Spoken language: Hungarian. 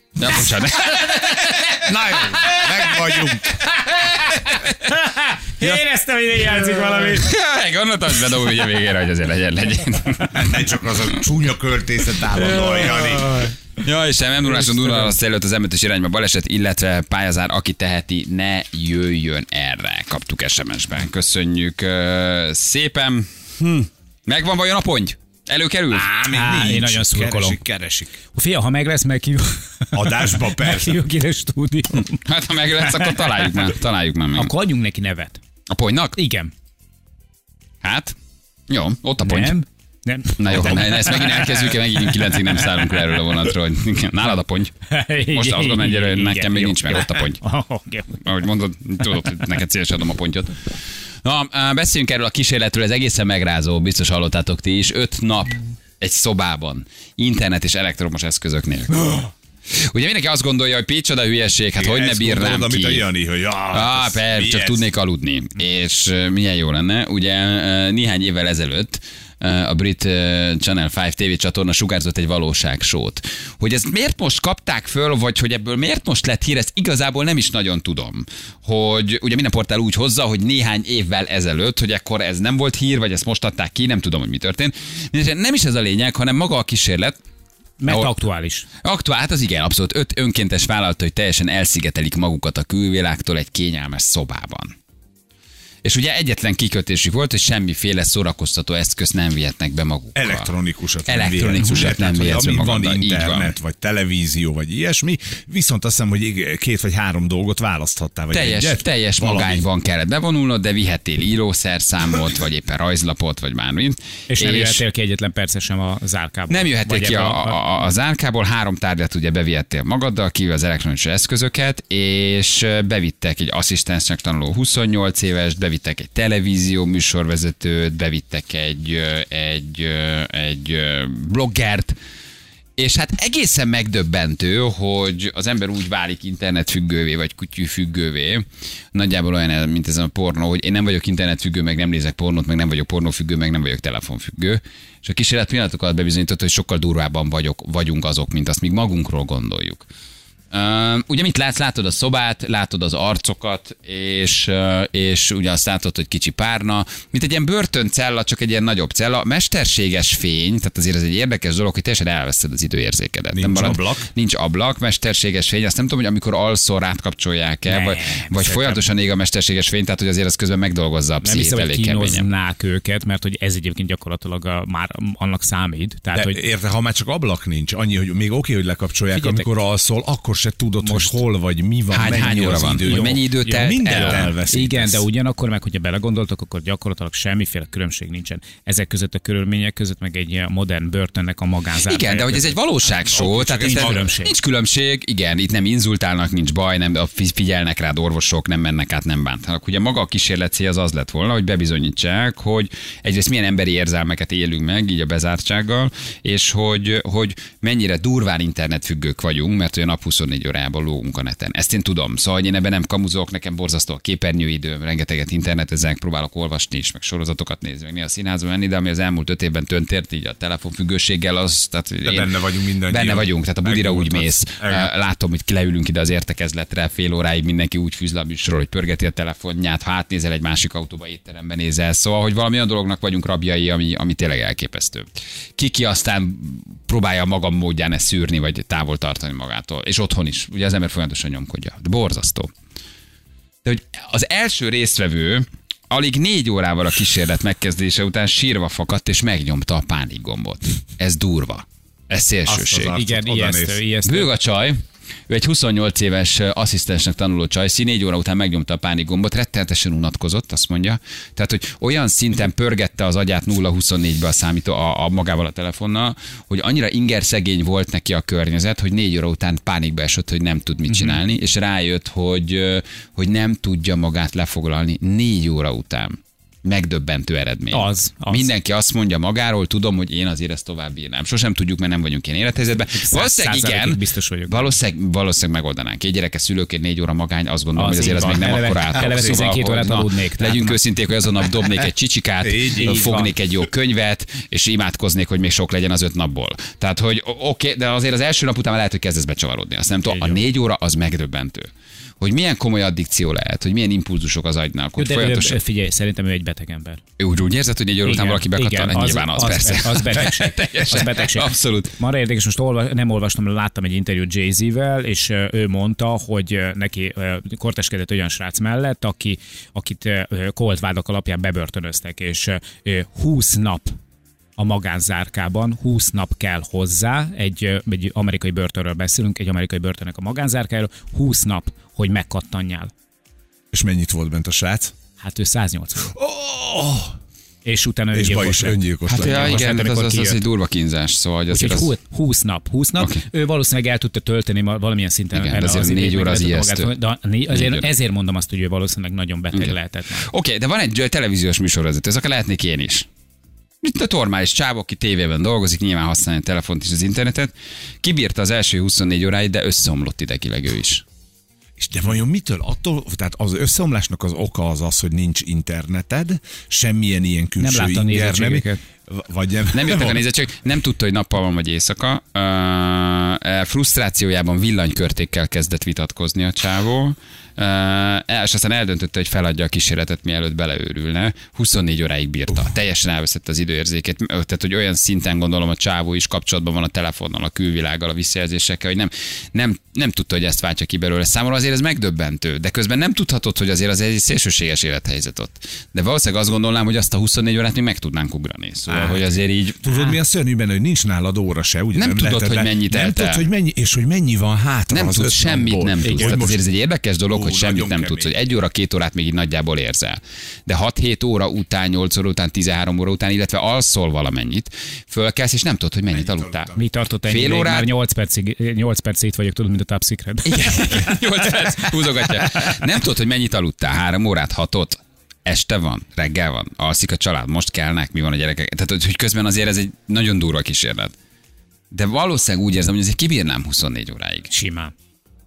Ja, bocsánat. Na jó, meg vagyunk. Éreztem, hogy játszik valami. Gondoltam, hogy bedobom ugye végére, hogy azért legyen, legyen. Ne csak az a csúnya költészet állandóan, Jani. Ja, és nem nuláson durva azt előtt az emetes irányba baleset, illetve pályázár, aki teheti, ne jöjjön erre. Kaptuk SMS-ben. Köszönjük ö, szépen. Hm. Megvan vajon a ponty? Előkerül? Á, még Á, nincs. én nagyon szurkolom. Keresik, keresik. Fia, ha meg lesz, meghívjuk. Adásba persze. Meghívjuk ide stúdió. Hát ha meg lesz, akkor találjuk már. Találjuk már meg. Akkor adjunk neki nevet. A ponynak? Igen. Hát, jó, ott a ponty. Nem? Nem. Na jó, ne, ezt megint elkezdjük, megint kilencig nem szállunk le erről a vonatról. hogy igen, Nálad a ponty. Most azt gondolom hogy nekem még nincs meg ott a ponty. Ahogy mondod, tudod, hogy neked szívesen adom a pontyot. Na, beszéljünk erről a kísérletről, ez egészen megrázó, biztos hallottátok ti is. Öt nap egy szobában, internet és elektromos eszközök nélkül. Ugye mindenki azt gondolja, hogy picsoda hülyeség, hát hogy ne bírnám gondolod, amit a ki. Jani, hogy ah, persze, csak ez? tudnék aludni. És milyen jó lenne. Ugye néhány évvel ezelőtt a brit uh, Channel 5 TV csatorna sugárzott egy valóságsót. Hogy ezt miért most kapták föl, vagy hogy ebből miért most lett hír, ezt igazából nem is nagyon tudom. Hogy ugye minden portál úgy hozza, hogy néhány évvel ezelőtt, hogy ekkor ez nem volt hír, vagy ezt most adták ki, nem tudom, hogy mi történt. Nem is ez a lényeg, hanem maga a kísérlet, Mert Ahol- aktuális. Aktuál, hát az igen, abszolút. Öt önkéntes vállalta, hogy teljesen elszigetelik magukat a külvilágtól egy kényelmes szobában. És ugye egyetlen kikötésük volt, hogy semmiféle szórakoztató eszközt nem vihetnek be magukkal. Elektronikusat Elektronikusat nem vihetsz, vihetsz be ami van így van. internet, vagy televízió, vagy ilyesmi, viszont azt hiszem, hogy két vagy három dolgot választhattál, vagy Teljes, egyet. teljes Valami. magányban kellett bevonulnod, de vihettél írószerszámot, vagy éppen rajzlapot, vagy bármit. És nem jöttél ki egyetlen percet sem a zárkából. Nem jöhettél Vagy ki a, a, a zárkából, három tárgyat ugye bevihettél magaddal, kívül az elektronikus eszközöket, és bevittek egy asszisztensnek tanuló 28 éves, bevittek egy televízió műsorvezetőt, bevittek egy, egy, egy bloggert, és hát egészen megdöbbentő, hogy az ember úgy válik internetfüggővé, vagy kutyűfüggővé, nagyjából olyan, mint ez a pornó, hogy én nem vagyok internetfüggő, meg nem nézek pornót, meg nem vagyok pornófüggő, meg nem vagyok telefonfüggő. És a kísérlet pillanatok alatt bebizonyította, hogy sokkal durvábban vagyok, vagyunk azok, mint azt még magunkról gondoljuk. Uh, ugye mit látsz? Látod a szobát, látod az arcokat, és, uh, és ugye azt látod, hogy kicsi párna, mint egy ilyen börtöncella, csak egy ilyen nagyobb cella. Mesterséges fény, tehát azért ez egy érdekes dolog, hogy teljesen elveszed az időérzékedet. Nincs ablak? Nincs ablak, mesterséges fény. Azt nem tudom, hogy amikor alszol rátkapcsolják-e, Nem, vagy, vagy folyamatosan ég a mesterséges fény, tehát hogy azért az közben megdolgozza a Nem hiszem, pszichét hogy elég keményen. kínoznák őket, mert hogy ez egyébként gyakorlatilag a, már annak számít. Tehát, De hogy érte, ha már csak ablak nincs, annyi, hogy még oké, hogy lekapcsolják, Figyeljetek. amikor alszol, akkor se tudod, most hogy hol vagy, mi van, Hány- mennyi hány óra van, idő. hogy mennyi időt telt mindent el. elveszítesz. Igen, de ugyanakkor meg, hogyha belegondoltok, akkor gyakorlatilag semmiféle különbség nincsen. Ezek között a körülmények között, meg egy modern börtönnek a magánzár. Igen, de hogy ez egy valóságshow, Akkor tehát nincs különbség. nincs különbség, igen, itt nem inzultálnak, nincs baj, nem fi- figyelnek rád orvosok, nem mennek át, nem bántanak. Ugye maga a kísérlet célja az az lett volna, hogy bebizonyítsák, hogy egyrészt milyen emberi érzelmeket élünk meg, így a bezártsággal, és hogy, hogy mennyire durván internetfüggők vagyunk, mert olyan nap 24 órában lógunk a neten. Ezt én tudom, szóval hogy én ebben nem kamuzok, nekem borzasztó a képernyőidőm, rengeteget internetezek, próbálok olvasni is, meg sorozatokat nézni, meg néha színházba menni, de ami az elmúlt öt évben töntért, így a telefonfüggőséggel, az, tehát De benne vagyunk mindannyian. Benne vagyunk, tehát a budira úgy mész. Látom, hogy leülünk ide az értekezletre, fél óráig mindenki úgy fűz le a műsorról, hogy pörgeti a telefonját, ha átnézel egy másik autóba, étteremben nézel. Szóval, hogy valami olyan dolognak vagyunk rabjai, ami, ami tényleg elképesztő. Kiki aztán próbálja a maga módján ezt szűrni, vagy távol tartani magától. És otthon is. Ugye az ember folyamatosan nyomkodja. De borzasztó. De hogy az első résztvevő alig négy órával a kísérlet megkezdése után sírva fakadt, és megnyomta a pánikgombot. Ez durva. Ez szélsőség. Azt az Igen, ijesztő, ijesztő. Bőg a csaj, ő egy 28 éves asszisztensnek tanuló csajszi, négy óra után megnyomta a pánikgombot, rettenetesen unatkozott, azt mondja. Tehát, hogy olyan szinten pörgette az agyát 0-24-be a számító a, a magával a telefonnal, hogy annyira inger szegény volt neki a környezet, hogy négy óra után pánikba esett, hogy nem tud mit csinálni, és rájött, hogy, hogy nem tudja magát lefoglalni négy óra után. Megdöbbentő eredmény. Az, az. Mindenki azt mondja magáról, tudom, hogy én azért ezt tovább bírnám. Sosem tudjuk, mert nem vagyunk ilyen élethelyzetben. Valószínűleg igen. biztos vagyok. Valószínűleg, valószínűleg megoldanánk. Egy gyereke szülőként négy óra magány, azt gondolom, Az hogy azért ez még van. nem Eleve- akkor átok. eleve 12 hogy órát na, aludnék, Legyünk őszinték, hogy azon nap dobnék egy csicsikát, Így, így fognék egy jó könyvet, és imádkoznék, hogy még sok legyen az öt napból. Tehát, hogy oké, de azért az első nap után lehet, hogy kezdesz becsavarodni. Azt nem tudom, a van. négy óra az megdöbbentő. Hogy milyen komoly addikció lehet, hogy milyen impulzusok az agynak, hogy De, de, folyamatosan. figyelj, szerintem ő egy beteg ember. Ő úgy, úgy érzed, hogy egy óra után valaki bekattan? igen, Nyilván az, persze. Az betegség. Teljesen. az betegség. Abszolút. Marra érdekes, most olva, nem olvastam, láttam egy interjút Jay-Z-vel, és ö, ő mondta, hogy neki korteskedett olyan srác mellett, aki, akit kolt vádak alapján bebörtönöztek, és ö, 20 nap a magánzárkában 20 nap kell hozzá, egy, egy amerikai börtönről beszélünk, egy amerikai börtönnek a magánzárkájáról, 20 nap, hogy megkattanjál. És mennyit volt bent a srác? Hát ő 180. És utána És öngyilkos is öngyilkos Hát ja, igen, hát, az, az, az, egy durva kínzás, szóval hogy azért Úgyhogy az... hú- 20 nap, 20 nap. Okay. Ő valószínűleg el tudta tölteni valamilyen szinten. Igen, azért az négy óra az ijesztő. magát- De azért, Négy ezért mondom azt, hogy ő valószínűleg nagyon beteg Igen. lehetett. Oké, de van egy televíziós műsorvezető, ez akár lehetnék én is. Mint a normális csávó, aki tévében dolgozik, nyilván használja a telefont és az internetet. Kibírta az első 24 óráit, de összeomlott idegileg ő is. És de vajon mitől? Attól, tehát az összeomlásnak az oka az az, hogy nincs interneted, semmilyen ilyen külső látta a inger, nem, vagy nem, Nem jöttek a nézettség, nem tudta, hogy nappal van vagy éjszaka, Eh, Frusztrációjában villanykörtékkel kezdett vitatkozni a csávó. És aztán eldöntötte, hogy feladja a kísérletet, mielőtt beleőrülne. 24 óráig bírta. Teljesen elveszette az időérzékét. Tehát, hogy olyan szinten gondolom a csávó is kapcsolatban van a telefonnal, a külvilággal, a visszajelzésekkel, hogy nem, nem, nem tudta, hogy ezt váltja ki belőle. Számomra azért ez megdöbbentő. De közben nem tudhatod, hogy azért az egy szélsőséges élethelyzet ott. De valószínűleg azt gondolnám, hogy azt a 24 órát mi meg tudnánk ugrani. Szóval, Á, hogy azért így. Tudod, mi a szörnyű benne, hogy nincs nálad óra se, ugye? Nem tudod, leheted hogy mennyit Nem tudod, hogy mennyi, és hogy mennyi van hátra Nem tudsz semmit, nem tudsz. Tehát most- azért ez egy érdekes dolog, Ó, hogy semmit nem kemény. tudsz, hogy egy óra, két órát még így nagyjából érzel. De 6-7 óra után, 8 óra után, 13 óra után, illetve alszol valamennyit, fölkelsz, és nem tudod, hogy mennyit aludtál. Mi tartott ennyi Fél órát? Már 8 percig, 8 percig itt vagyok, tudod, mint a Top Secret. Igen, 8 perc, húzogatja. Nem tudod, hogy mennyit aludtál, három órát, hatot. Este van, reggel van, alszik a család, most kelnek, mi van a gyerekek. Tehát, hogy- hogy közben azért ez egy nagyon durva kísérlet. De valószínűleg úgy érzem, hogy azért kibírnám 24 óráig. Simán.